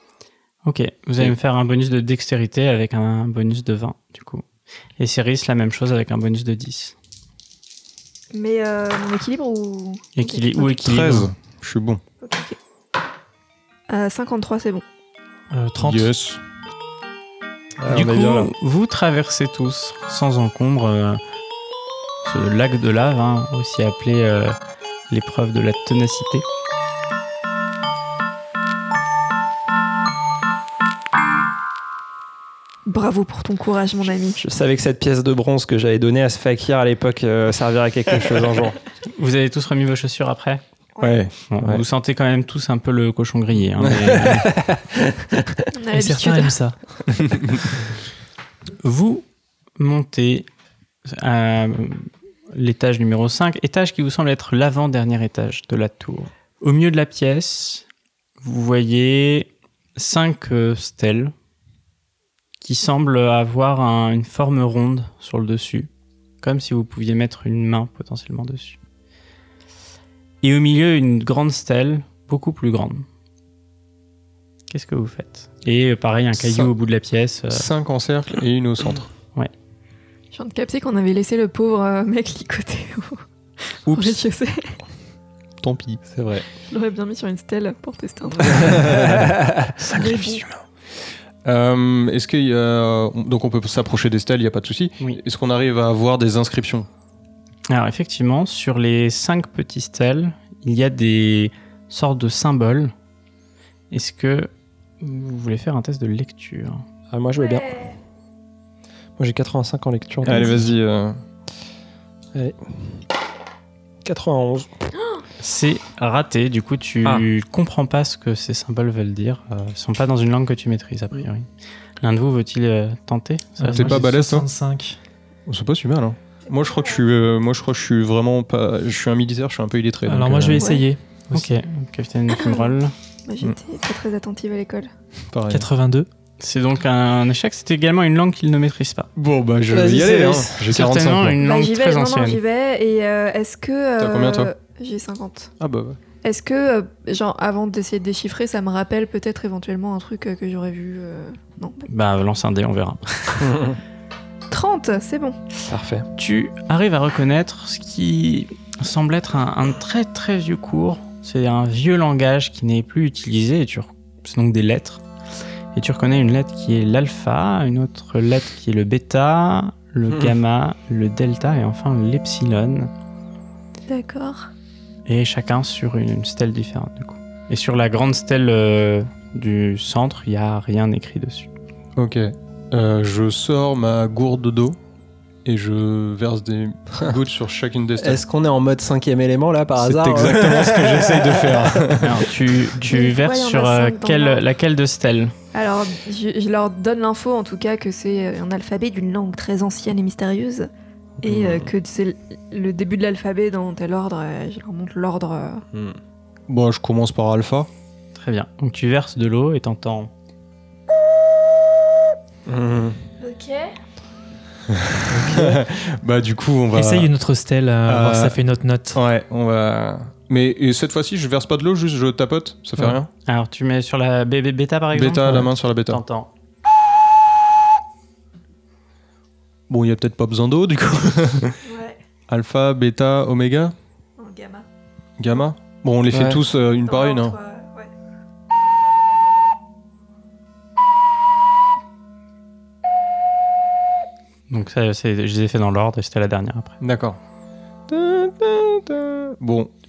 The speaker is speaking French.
Ok, vous allez me faire un bonus de dextérité avec un bonus de 20, du coup. Et Céris, la même chose avec un bonus de 10. Mais euh, mon équilibre ou. Équili- ou équilibre. 13, je suis bon. Ok, ok. Euh, 53, c'est bon. Euh, 30. Yes. Du coup, vous traversez tous, sans encombre, euh, ce lac de lave, hein, aussi appelé euh, l'épreuve de la ténacité. Bravo pour ton courage, mon ami. Je savais que cette pièce de bronze que j'avais donnée à ce fakir à l'époque euh, servirait à quelque chose un jour. Vous avez tous remis vos chaussures après Ouais. Bon, Ouais. Vous sentez quand même tous un peu le cochon grillé. hein, mais- On a Et l'habitude. certains aiment ça. Vous montez à l'étage numéro 5, étage qui vous semble être l'avant-dernier étage de la tour. Au milieu de la pièce, vous voyez cinq euh, stèles qui semblent avoir un- une forme ronde sur le dessus, comme si vous pouviez mettre une main potentiellement dessus. Et au milieu, une grande stèle, beaucoup plus grande. Qu'est-ce que vous faites Et euh, pareil, un caillou Ça- au bout de la pièce. euh, 5 en cercle et une au centre. Je viens de capter qu'on avait laissé le pauvre euh, mec licoté au Oups, rez-de-chaussée. tant pis. C'est vrai. Je l'aurais bien mis sur une stèle pour tester un truc. Sacrifice Euh, est-ce qu'il y a... Donc on peut s'approcher des stèles, il n'y a pas de souci. Oui. Est-ce qu'on arrive à avoir des inscriptions Alors effectivement, sur les cinq petits stèles, il y a des sortes de symboles. Est-ce que vous voulez faire un test de lecture Ah, moi je vais bien. Moi j'ai 85 en lecture. donc Allez, vas-y. euh, 91. C'est raté, du coup tu Ah. comprends pas ce que ces symboles veulent dire. Euh, ils sont pas dans une langue que tu maîtrises a priori. L'un de vous veut-il euh, tenter ça Euh, t'es moi, pas j'ai balèze, hein. toi 65. C'est pas si mal. Hein. Moi, je crois que je suis, euh, moi, je crois que je suis vraiment pas. Je suis un militaire, je suis un peu illettré. Alors donc, moi euh, je vais essayer. Ok, Aussi. Capitaine Fumerol. Moi, Mm. J'étais pas très attentive à l'école. pareil. 82. C'est donc un échec, c'est également une langue qu'il ne maîtrise pas. Bon, bah, je vais Vas-y, y aller. hein. Céris. J'ai 45 Certainement ans. une Bah, langue j'y vais, très non, non, ancienne. j'y vais. Et euh, est-ce que. T'as combien, toi J'ai 50. Ah, bah, ouais. Est-ce que, euh, genre, avant d'essayer de déchiffrer, ça me rappelle peut-être éventuellement un truc euh, que j'aurais vu euh, Non. bah lance un dé, on verra. 30, c'est bon. Parfait. tu arrives à reconnaître ce qui semble être un, un très très vieux cours. C'est un vieux langage qui n'est plus utilisé. et tu re- C'est donc des lettres. Et tu reconnais une lettre qui est l'alpha, une autre lettre qui est le bêta, le Mhm. gamma, le delta et enfin l'epsilon. D'accord. Et chacun sur une, une stèle différente du coup. Et sur la grande stèle euh, du centre, il n'y a rien écrit dessus. Ok. Euh, je sors ma gourde d'eau et je verse des gouttes sur chacune des stèles. Est-ce qu'on est en mode cinquième élément là par C'est hasard hein exactement ce que j'essaye de faire. Alors tu, tu Mais pourquoi verses il y en a sur euh, cinq dans quelle- l'ordre laquelle de stèles Alors, je, je leur donne l'info, en tout cas, que c'est euh, un alphabet d'une langue très ancienne et mystérieuse. Et Mm. euh, que c'est l- le début de l'alphabet dans tel ordre. euh, je leur montre l'ordre. euh. Bon, je commence par alpha. Très bien. Donc tu verses de l'eau et t'entends Mmh. Bah, du coup, on va. Essaye une autre stèle, euh, Euh, voir si ça fait notre note. Ouais, on va. Mais et cette fois-ci, je verse pas de l'eau, juste je tapote. Ça fait Ouais. rien. Alors, tu mets sur la bé- bé- bêta par exemple Bêta, la main sur la bêta. T'entends. Bon, il y a peut-être pas besoin d'eau, du coup. Ouais, Alpha, bêta, oméga, en gamma. gamma. Bon, on les fait Ouais. tous euh, une par une. hein. Donc ça, c'est- je les ai fait dans l'ordre et c'était la dernière après. D'accord. Ta, ta, ta. Bon,